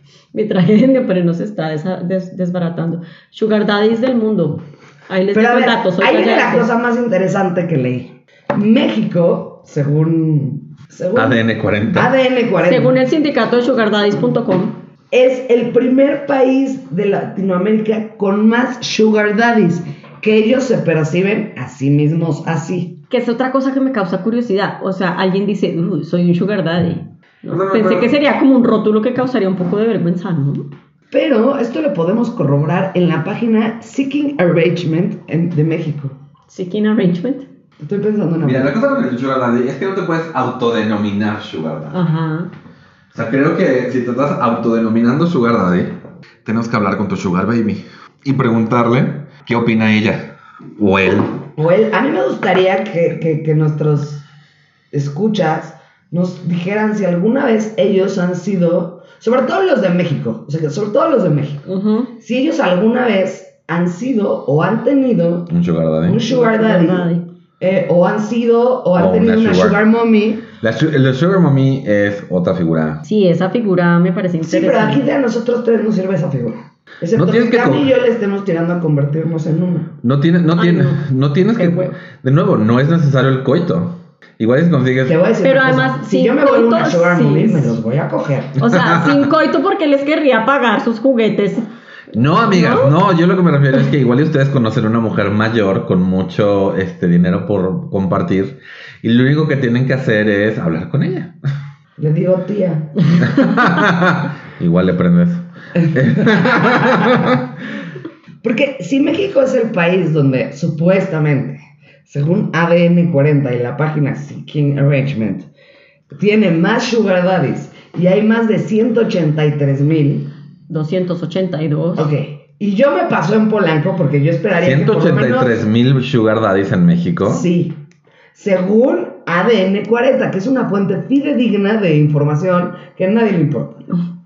mi traje de neopreno se está desa- des- desbaratando. Sugar daddies del mundo. Ahí les Pero a dejo el ver, dato. soy ahí viene la callarte. cosa más interesante que leí. México, según... según ADN 40. ADN 40. Según el sindicato de sugardaddies.com, es el primer país de Latinoamérica con más sugar daddies, que ellos se perciben a sí mismos así. que es otra cosa que me causa curiosidad. O sea, alguien dice, "Uy, soy un sugar daddy. ¿no? No, no, Pensé no. que sería como un rótulo que causaría un poco de vergüenza, ¿no? Pero esto lo podemos corroborar en la página Seeking Arrangement en- de México. Seeking arrangement. Estoy pensando en Mira, la algo. cosa con el sugar daddy es que no te puedes autodenominar sugar daddy. Ajá. O sea, creo que si te estás autodenominando sugar daddy, tenemos que hablar con tu sugar baby y preguntarle qué opina ella o él. O él- a mí me gustaría que, que- que nuestros escuchas nos dijeran si alguna vez ellos han sido, sobre todo los de México, o sea, que sobre todo los de México, Ujú. si ellos alguna vez han sido o han tenido Un sugar daddy. un sugar daddy, eh, o han sido o han O tenido una una sugar. sugar, mommy. La su- el sugar mommy es otra figura. Sí, esa figura me parece Sí, pero interesante. aquí de a nosotros tres nos sirve esa figura. Excepto No tienes que que Cami co- y yo le estemos tirando a convertirnos en una. No tienes, no Ay, tiene- no. no. tienes Qué que. huevo. De nuevo, no es necesario el coito. Igual si consigues. Te voy a decir Pero una cosa, además, si sin yo me vuelvo una coitos, sugar sí. mommy, me los voy a coger. O sea, sin coito porque les querría pagar sus juguetes. No, amigas, no. yo lo que me refiero es que igual y ustedes conocen una mujer mayor con mucho este dinero por compartir y lo único que tienen que hacer es hablar con ella. Le digo, tía, igual le prendes. Porque si México es el país donde supuestamente, según ADN 40 y la página Seeking Arrangement, tiene más sugar daddies y hay más de 183 mil. 282. Ok. Y yo me paso en Polanco porque yo esperaría que por lo menos 183 mil sugar daddies en México. Sí. Según ADN 40, que es una fuente fidedigna de información que a nadie le importa.